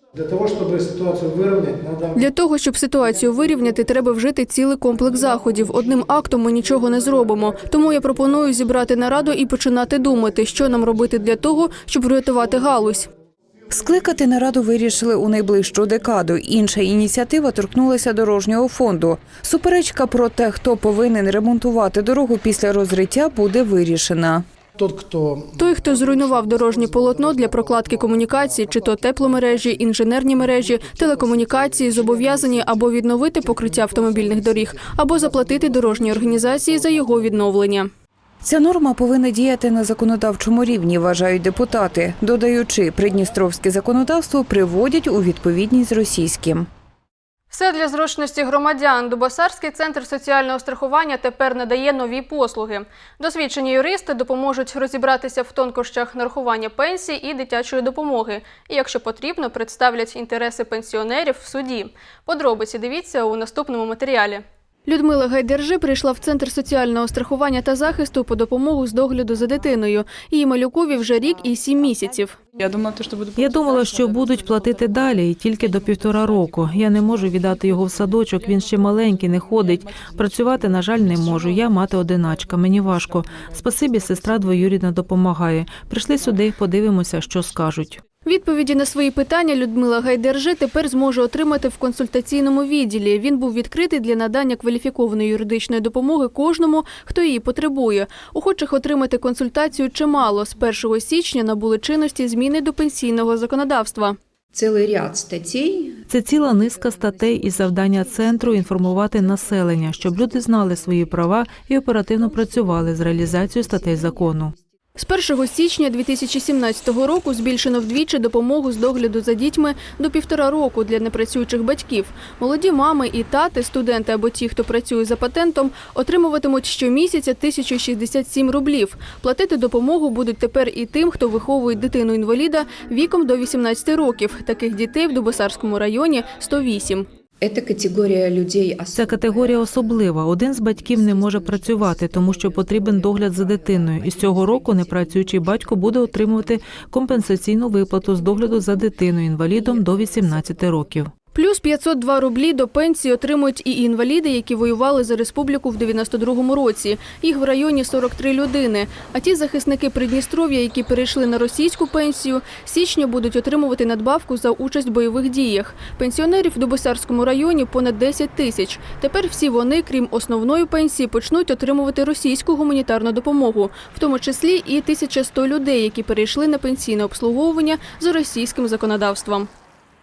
Для того, чтобы ситуацию выровнять, надо Для того, щоб ситуацію вирівняти, треба вжити цілий комплекс заходів. Одним актом ми нічого не зробимо. Тому я пропоную зібрати нараду і починати думати, що нам робити для того, щоб врятувати галузь. Скликати нараду вирішили у найближчу декаду. Інша ініціатива торкнулася дорожнього фонду. Суперечка про те, хто повинен ремонтувати дорогу після розриття, буде вирішена. Той, хто зруйнував дорожнє полотно для прокладки комунікацій, чи то тепломережі, інженерні мережі, телекомунікації, зобов'язані або відновити покриття автомобільних доріг, або заплатити дорожній організації за його відновлення. Ця норма повинна діяти на законодавчому рівні, вважають депутати, додаючи, придністровське законодавство приводять у відповідність з російським. Все для зручності громадян. Дубосарський центр соціального страхування тепер надає нові послуги. Досвідчені юристи допоможуть розібратися в тонкощах нарахування пенсій і дитячої допомоги. І, якщо потрібно, представлять інтереси пенсіонерів в суді. Подробиці дивіться у наступному матеріалі. Людмила Гайдержи прийшла в центр соціального страхування та захисту по допомогу з догляду за дитиною. Її малюкові вже рік і сім місяців. Я думала, що будуть платити далі, і тільки до півтора року. Я не можу віддати його в садочок. Він ще маленький, не ходить. Працювати, на жаль, не можу. Я мати одиначка. Мені важко. Спасибі, сестра двоюрідна допомагає. Прийшли сюди, подивимося, що скажуть. Відповіді на свої питання Людмила Гайдержи тепер зможе отримати в консультаційному відділі. Він був відкритий для надання кваліфікованої юридичної допомоги кожному, хто її потребує. Охочих отримати консультацію чимало. З 1 січня набули чинності зміни до пенсійного законодавства. Цілий ряд статей. Це ціла низка статей і завдання центру інформувати населення, щоб люди знали свої права і оперативно працювали з реалізацією статей закону. З 1 січня 2017 року збільшено вдвічі допомогу з догляду за дітьми до півтора року для непрацюючих батьків. Молоді мами і тати, студенти або ті, хто працює за патентом, отримуватимуть щомісяця 1067 рублів. Платити допомогу будуть тепер і тим, хто виховує дитину-інваліда віком до 18 років. Таких дітей в Дубосарському районі 108. Це категорія людей Ця категорія особлива. Один з батьків не може працювати, тому що потрібен догляд за дитиною. І з цього року непрацюючий батько буде отримувати компенсаційну виплату з догляду за дитиною інвалідом до 18 років. Плюс 502 рублі до пенсії отримують і інваліди, які воювали за республіку в 92-му році. Їх в районі 43 людини. А ті захисники Придністров'я, які перейшли на російську пенсію, січня будуть отримувати надбавку за участь в бойових діях. Пенсіонерів в Дубосарському районі понад 10 тисяч. Тепер всі вони, крім основної пенсії, почнуть отримувати російську гуманітарну допомогу, в тому числі і 1100 людей, які перейшли на пенсійне обслуговування за російським законодавством.